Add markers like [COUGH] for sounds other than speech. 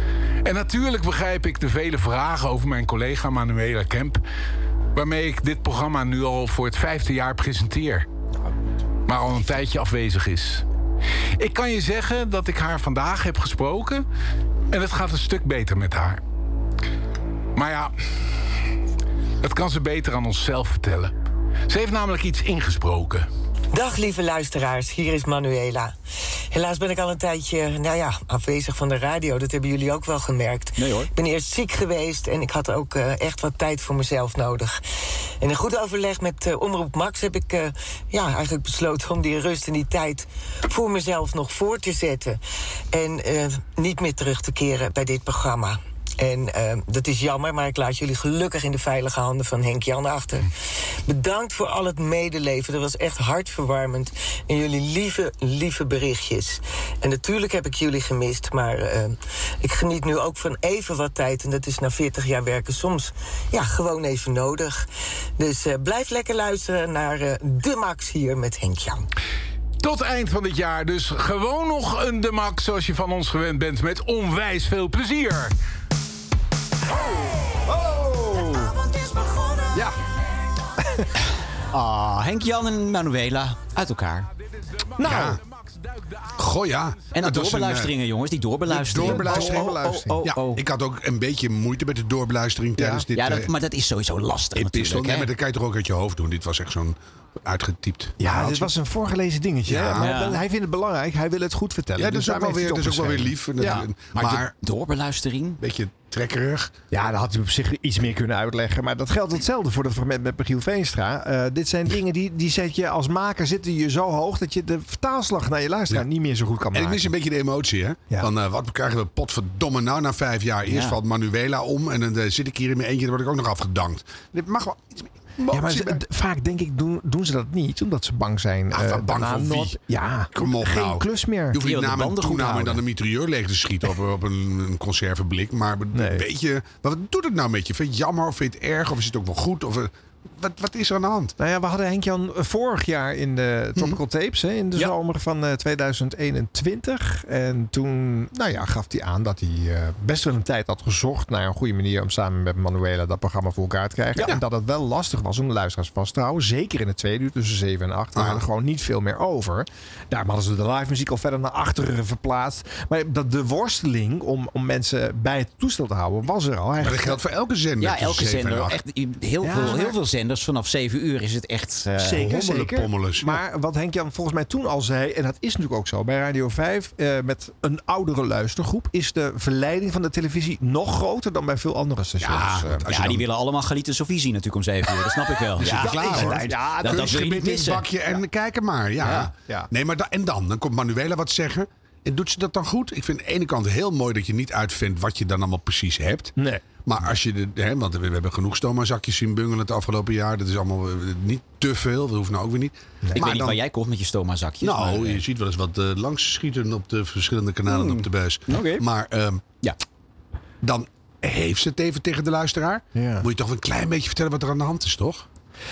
En natuurlijk begrijp ik de vele vragen over mijn collega Manuela Kemp, waarmee ik dit programma nu al voor het vijfde jaar presenteer, maar al een tijdje afwezig is. Ik kan je zeggen dat ik haar vandaag heb gesproken en het gaat een stuk beter met haar. Maar ja, dat kan ze beter aan onszelf vertellen. Ze heeft namelijk iets ingesproken. Dag lieve luisteraars, hier is Manuela. Helaas ben ik al een tijdje nou ja, afwezig van de radio. Dat hebben jullie ook wel gemerkt. Nee hoor. Ik ben eerst ziek geweest en ik had ook eh, echt wat tijd voor mezelf nodig. En in goed overleg met eh, Omroep Max heb ik eh, ja, eigenlijk besloten om die rust en die tijd voor mezelf nog voor te zetten. En eh, niet meer terug te keren bij dit programma. En eh, dat is jammer, maar ik laat jullie gelukkig in de veilige handen van Henk Jan achter. Bedankt voor al het medeleven. Dat was echt hartverwarmend. En jullie lieve, lieve berichtjes. En natuurlijk heb ik jullie gemist, maar eh, ik geniet nu ook van even wat tijd. En dat is na 40 jaar werken soms ja, gewoon even nodig. Dus eh, blijf lekker luisteren naar eh, De Max hier met Henk Jan. Tot eind van dit jaar dus gewoon nog een De Max zoals je van ons gewend bent. Met onwijs veel plezier. Oh. Ja. [LAUGHS] Ah, Henk Jan en Manuela uit elkaar. Nou. Goh ja. En dan Het was een, doorbeluisteringen, eh, jongens. Die doorbeluisteringen. Doorbeluistering. Oh, oh, oh, oh, Ja, oh. Ik had ook een beetje moeite met de doorbeluistering tijdens dit. Ja, dat- maar dat is sowieso lastig Epistel. natuurlijk, Nee, hè? maar dat kan je toch ook uit je hoofd doen. Dit was echt zo'n uitgetypt. Ja, dit was een voorgelezen dingetje. Ja. hè, Maar Ja. hij vindt het belangrijk. Hij wil het goed vertellen. dus Ja, dat is ook wel daarmee weer, dat is heeft ook wel hij weer het lief. En dat- opgeschreven. en- Ja. Maar doorbeluistering. Beetje trekkerig. Ja, dan had hij op zich iets meer kunnen uitleggen. Maar dat geldt hetzelfde voor dat fragment met Michiel Veenstra. Eh, dit zijn dingen die, die zet je als maker zitten je zo hoog dat je de vertaalslag naar je luisteraar niet meer zo goed kan En ik maken. mis een beetje de emotie, hè? Van eh, wat krijgen we potverdomme nou na vijf jaar? Eerst Ja. valt Manuela om en dan eh, zit ik hier in mijn eentje. Dan word ik ook nog afgedankt. Dit mag wel iets meer Ja, maar emotie ze- bij. d- vaak denk ik doen, doen ze dat niet omdat ze bang zijn. Ah, eh, van bang daarna voor wie? nooit- Ja, Kom op geen nou. klus meer. Je hoeft niet naam en toename en dan een mitrailleur leeg te schieten op, op een, een conservenblik. Maar een beetje... maar wat doet het nou met je? Vind je het jammer of vind je het erg? Of is het ook wel goed? Of, eh, wat, wat is er aan de hand? Nou ja, we hadden Henk-Jan vorig jaar in de Tropical Mhm. Tapes, hè, in de zomer van eh, 2021. En toen nou ja, gaf hij aan dat hij eh, best wel een tijd had gezocht naar een goede manier om samen met Manuela dat programma voor elkaar te krijgen. En dat het wel lastig was om de luisteraars vast te houden. Zeker in het tweede uur tussen 7 en 8. Ah. We hadden gewoon niet veel meer over. Daarom hadden ze de live muziek al verder naar achteren verplaatst. Maar dat de worsteling om, om mensen bij het toestel te houden was er al. Hij- Maar dat geldt voor elke zender. Ja, tussen elke zeven en zender. acht. Echt, heel, Ja, veel, heel maar- veel zenders vanaf 7 uur is het echt. eh, zeker, zeker. Maar wat Henk-Jan volgens mij toen al zei, en dat is natuurlijk ook zo, bij Radio 5 eh, met een oudere luistergroep is de verleiding van de televisie nog groter dan bij veel andere stations. Ja, Eh, ja die willen allemaal Galite Sofie zien natuurlijk om 7 uur. Dat snap ik wel. Ja, ja, klaar hoor. Ja, dat, dat wil je niet Kunstgebit nou, in het missen. bakje en kijken maar. Ja. Ja. Nee, maar da- en dan? Dan komt Manuela wat zeggen. En doet ze dat dan goed? Ik vind aan de ene kant heel mooi dat je niet uitvindt wat je dan allemaal precies hebt. Nee. Maar als je, de, hè, want we, we hebben genoeg stoma-zakjes zien bungelen het afgelopen jaar. Dat is allemaal eh, niet te veel. Dat hoeft nou ook weer niet. Ik weet niet waar jij komt met je stoma-zakjes. Nou, maar, eh, Hmm. je ziet wel eens wat eh, langs schieten op de verschillende kanalen op de buis. Maar ehm, dan heeft ze het even tegen de luisteraar. Moet je toch een klein beetje vertellen wat er aan de hand is, toch?